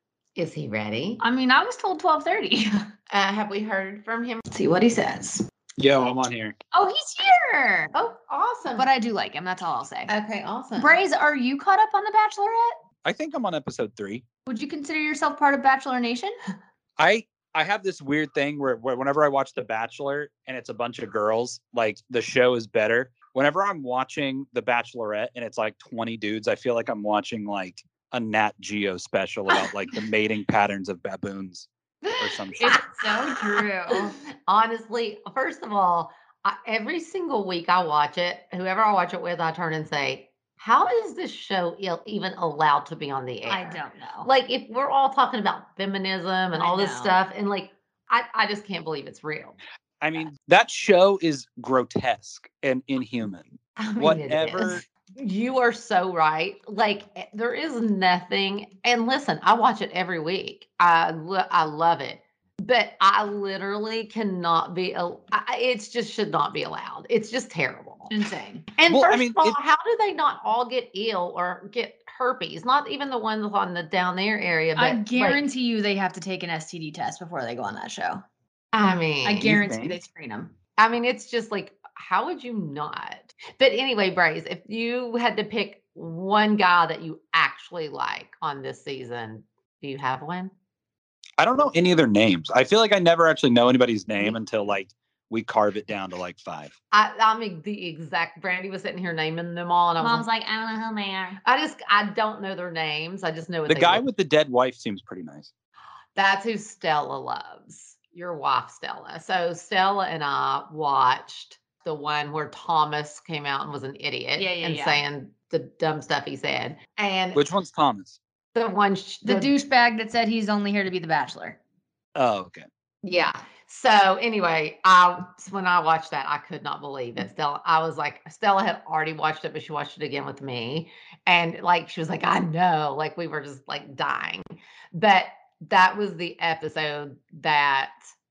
Is he ready? I mean, I was told 12:30. Uh, have we heard from him? Let's see what he says. Yo, I'm on here. Oh, he's here. Oh, awesome. Uh-huh. But I do like him. That's all I'll say. okay, awesome. Braze, are you caught up on The Bachelorette? I think I'm on episode three. Would you consider yourself part of Bachelor Nation? I I have this weird thing where, where whenever I watch The Bachelor and it's a bunch of girls, like the show is better. Whenever I'm watching The Bachelorette and it's like 20 dudes, I feel like I'm watching like a Nat Geo special about like the mating patterns of baboons or some shit. It's so true. Honestly, first of all, I, every single week I watch it, whoever I watch it with, I turn and say, How is this show il- even allowed to be on the air? I don't know. Like, if we're all talking about feminism and I all this know. stuff, and like, I, I just can't believe it's real. I mean, that show is grotesque and inhuman. I mean, it Whatever. is. You are so right. Like eh, there is nothing. And listen, I watch it every week. I lo- I love it. But I literally cannot be. al- I- I- It's just should not be allowed. It's just terrible. insane. And Well, I first mean, of all, it- how do they not all get ill or get herpes? Not even the ones on the down there area. But I like, guarantee you they have to take an STD test before they go on that show. I mean, I guarantee think? they screen them. I mean, it's just like, how would you not? But anyway, Braze, if you had to pick one guy that you actually like on this season, do you have one? I don't know any of their names. I feel like I never actually know anybody's Mm-hmm. name until like we carve it down to like five. I, I mean, the exact Brandy was sitting here naming them all, and I was Mom's like, like, I don't know who they are. I just, I don't know their names. I just know what The they guy look- with the dead wife seems pretty nice. that's who Stella loves. Your wife, Stella. So Stella and I watched the one where Thomas came out and was an idiot Yeah, yeah, and yeah. saying the dumb stuff he said, and Which one's Thomas? the one sh- The douchebag that said he's only here to be the bachelor. Oh, okay. Yeah. So anyway, I when I watched that, I could not believe it. Stella, I was like, Stella had already watched it, but she watched it again with me, and like she was like, I know, like we were just like dying, but that was the episode that